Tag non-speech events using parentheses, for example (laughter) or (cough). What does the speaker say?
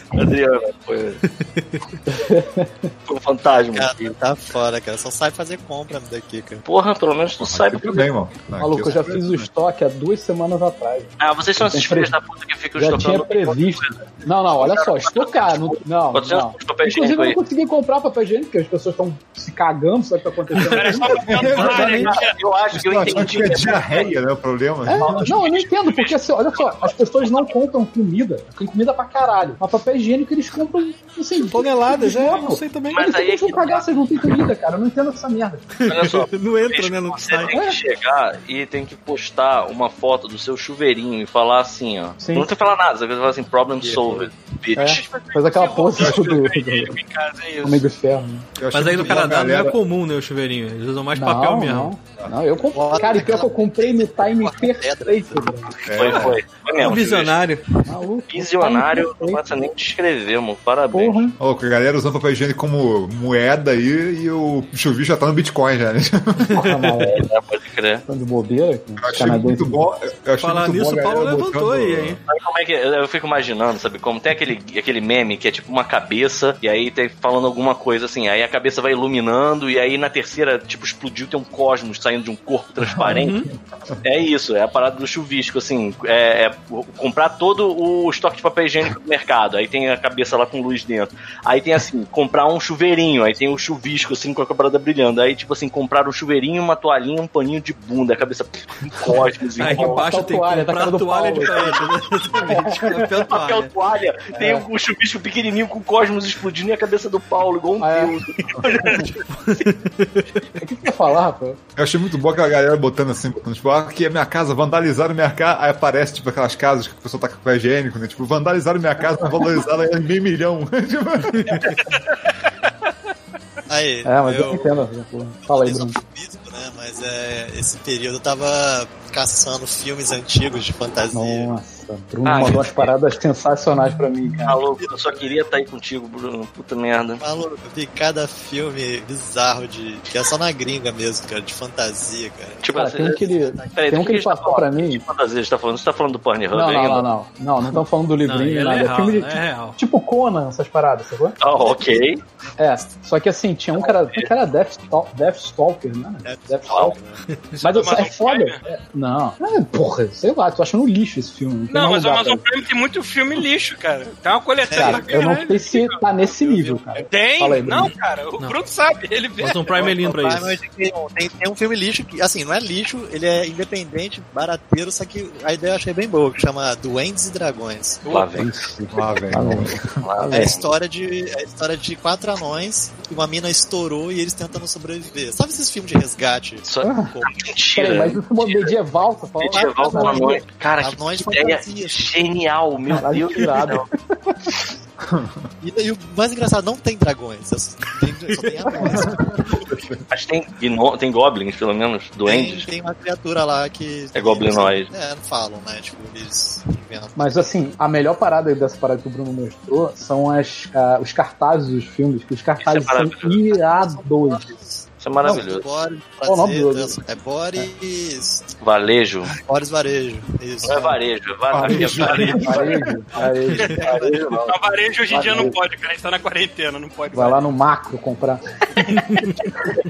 Adriana, foi. Foi um fantasma. Cara, tá fora, cara. Só sai fazer compra daqui, cara. Porra, pelo menos tu sabe. Aqui é também, mano. Maluco, eu já fiz o estoque há duas semanas atrás. Ah, vocês são esses Eu pre- filhos da puta que ficam Já tinha estocando. previsto. né? Não, não, olha só, estocar. Não, não, 400 não. de um papel Inclusive, higiênico eu não aí. consegui comprar papel higiênico, porque as pessoas estão se cagando, sabe o que tá acontecendo? Era só pra plantar, né? Eu acho que eu Acho que é entendi. diarreia, né? O problema. É, não, eu não entendo, porque assim, olha só, as pessoas não compram comida, tem comida pra caralho. Mas papel higiênico eles compram, assim, Toneladas, é. esmola. Não sei também. Mas Mas aí é aí tá. vão que cagar, vocês não têm comida, cara. Eu não entendo essa merda. Olha só. Não entra, né? Não Você sai. tem que chegar e tem que postar uma foto do seu chuveirinho e falar assim, ó. Sim. Não tem que falar nada, você vai falar assim, problem Tipo, solved, bitch. Faz aquela pose do, do, do Em casa, é isso. Homem de Ferro. né? Eu achei Mas aí no muito bom a Canadá não é galera- comum, né, o chuveirinho. Eles usam mais Não, papel mesmo. Não, não, eu comprei. Cara, e pior que eu comprei no time perfeito, velho. Foi, foi. Foi É mesmo. um visionário. Maluco. Visionário, não Time passa nem descrever, mano. Parabéns. Porra. Maluco, a galera usando papel higiênico como moeda aí e o chuveiro já tá no Bitcoin já, né? Porra, maluco. É, pode crer. Tão de bobeira. Eu achei canadense. muito bom. Eu achei Falar muito nisso, bom o a Paulo galera levantou botando- aí, hein? Sabe como é que eu fico imaginando, sabe? Como tem aquele, aquele meme que é tipo uma cabeça, e aí tem falando alguma coisa assim, aí a cabeça vai iluminando, e aí na terceira, tipo, explodiu, tem um cosmos saindo de um corpo transparente. É isso, é a parada do chuvisco, assim, é, é o- comprar todo o estoque de papel higiênico do mercado. Aí tem a cabeça lá com luz dentro. Aí tem assim, comprar um chuveirinho, aí tem o chuvisco assim com a parada brilhando. Aí tipo assim, comprar um chuveirinho, uma toalhinha, um paninho de bunda, a cabeça um cosmos Aí embaixo tem que toalha, da comprar cara do toalha (laughs) de Paulo. parede, né? Exatamente, papel papel toalha. toalha, É. tem o chuvisco pequenininho com o cosmos explodindo e a cabeça do Paulo, igual um Ah, é. deus. O que você ia falar, rapaz? Eu achei muito bom que a galera botando assim, botando, tipo, ah, que a minha casa, vandalizaram minha casa. Aí aparece, tipo, aquelas casas que o pessoal tá com papel higiênico, né? Tipo, vandalizaram minha casa, mas valorizaram é meio (laughs) milhão. Tipo, Aí, É, mas eu, eu, entendo. essa porra. Fala aí, eu sou Bruno. físico, né? Mas é, esse período eu tava caçando filmes antigos de fantasia. Nossa, Bruno Ah, mandou gente. umas paradas sensacionais pra mim, cara. Maluco, Tá eu só queria estar aí contigo, Bruno. Puta merda. Maluco, eu vi cada filme bizarro de. que é só na gringa mesmo, cara, de fantasia, cara. Tipo Cara, assim, tem um que ele, peraí, tem um do que ele a gente tá passou falando? pra mim. Que fantasia você tá falando? Você tá falando do Pornhub Não, não, ainda? não, não. Não, não estamos falando do Não, livrinho, ela nada. é É real, filme de- ela é real. Tipo Conan, essas paradas, sacou? Ah, ok. É, só que assim, tinha um cara, que era Death, Stalk- Death Stalker, né? É Death Stalker. Mas eu, é Amazon foda. Prime? É, não. É, porra, sei lá, tu acha um lixo esse filme. tem Não, mais mas é o lugar Amazon pra Prime tem muito filme lixo, cara. Tem uma coletânea Cara, pra eu não caralho. sei se tá nesse nível, cara. Tem? Fala aí, Bruno. não, cara, o Não. Bruno sabe, ele vê. Amazon Prime é lindo pra Ah, isso. mas tem, tem um filme lixo que, assim, não é lixo, ele é independente, barateiro, só que a ideia eu achei bem boa, que chama Duendes e Dragões. lá vem. Lá vem. Tá vendo? É a história de é a história de quatro anões, que uma mina estourou e eles tentando sobreviver. Sabe esses filmes de resgate? Só Pô, mentira. Peraí, mas isso é uma medieval, você falou? Medieval com anões. Cara, que Anões de ideia fantasia. genial, meu Caralho, Deus do irado. céu. E, e o mais engraçado, não tem dragões, só tem, só tem anões. Mas tem, gno- tem goblins, pelo menos, Tem, duendes. tem uma criatura lá que. É goblinoide. É, não falam, né? Tipo, eles inventam. Mas assim, a melhor parada dessa parada que o Bruno mostrou são as, ah, os cartazes dos filmes, que os cartazes Isso é são irados. Isso é maravilhoso. Boris, Qual o nome do prazer, é Boris. Varejo. Boris Varejo. Isso. Não é varejo, é varejo. varejo. Varejo, varejo. Não, varejo hoje em dia não Varejo. pode, cara. A gente tá na quarentena, não pode. Vai lá no macro comprar. (laughs)